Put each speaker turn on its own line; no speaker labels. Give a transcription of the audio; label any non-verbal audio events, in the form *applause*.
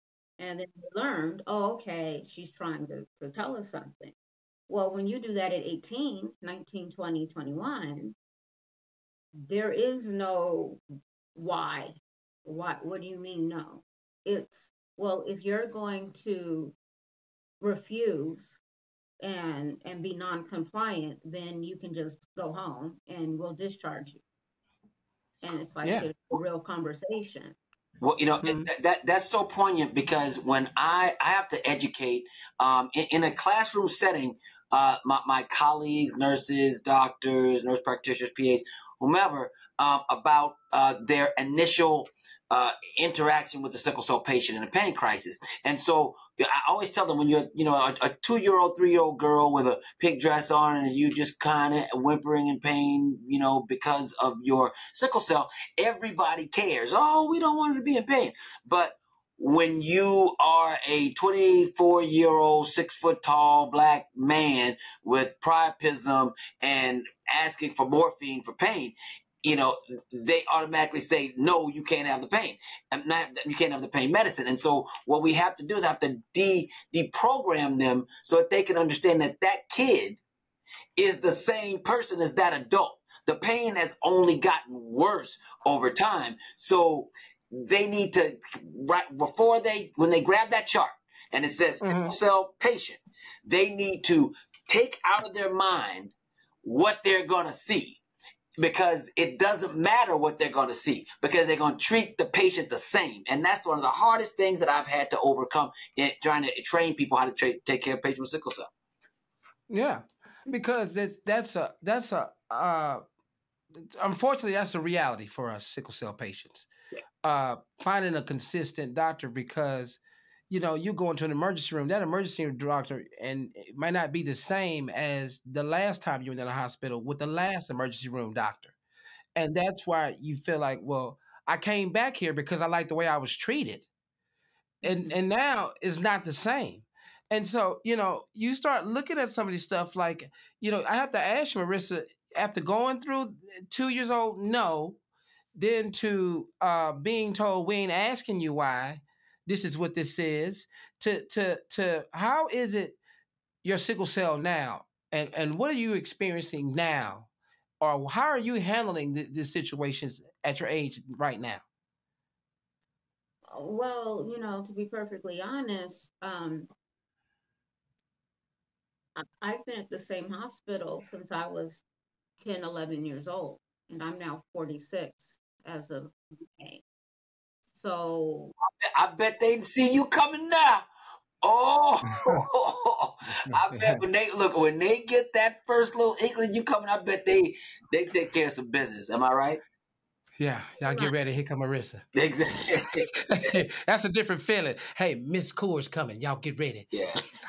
And then we learned, Oh, okay, she's trying to, to tell us something. Well, when you do that at 18, 19, 20, 21, there is no why. What what do you mean no? It's well, if you're going to refuse and and be non-compliant, then you can just go home and we'll discharge you. And it's like yeah. a real conversation.
Well, you know mm-hmm. that, that that's so poignant because when I I have to educate um, in, in a classroom setting, uh, my my colleagues, nurses, doctors, nurse practitioners, PAs, whomever, um, about uh, their initial uh, interaction with the sickle cell patient in a pain crisis. And so I always tell them when you're, you know, a, a two year old, three year old girl with a pink dress on and you just kind of whimpering in pain, you know, because of your sickle cell, everybody cares. Oh, we don't want her to be in pain. But when you are a 24 year old, six foot tall black man with priapism and asking for morphine for pain, you know, they automatically say, no, you can't have the pain. Not, you can't have the pain medicine. And so what we have to do is have to de deprogram them so that they can understand that that kid is the same person as that adult. The pain has only gotten worse over time. So they need to, right before they, when they grab that chart and it says mm-hmm. cell patient, they need to take out of their mind what they're going to see because it doesn't matter what they're going to see because they're going to treat the patient the same. And that's one of the hardest things that i've had to overcome in trying to train people how to tra- take care of patients with sickle cell.
Yeah because that's that's a that's a uh, unfortunately that's a reality for us sickle cell patients. Yeah. uh, finding a consistent doctor because you know, you go into an emergency room, that emergency room doctor, and it might not be the same as the last time you were in the hospital with the last emergency room doctor. And that's why you feel like, well, I came back here because I like the way I was treated. And mm-hmm. and now it's not the same. And so, you know, you start looking at some of these stuff like, you know, I have to ask you, Marissa, after going through two years old, no, then to uh, being told we ain't asking you why, this is what this is to to to how is it your sickle cell now and and what are you experiencing now? Or how are you handling the, the situations at your age right now?
Well you know to be perfectly honest um i've been at the same hospital since i was 10 11 years old and i'm now 46 as of may so
I bet, I bet they see you coming now. Oh, *laughs* I bet when they look when they get that first little inkling you coming, I bet they they take care of some business. Am I right?
Yeah, y'all get ready. Here come Marissa. *laughs*
Exactly.
That's a different feeling. Hey, Miss Core's coming. Y'all get ready.
Yeah.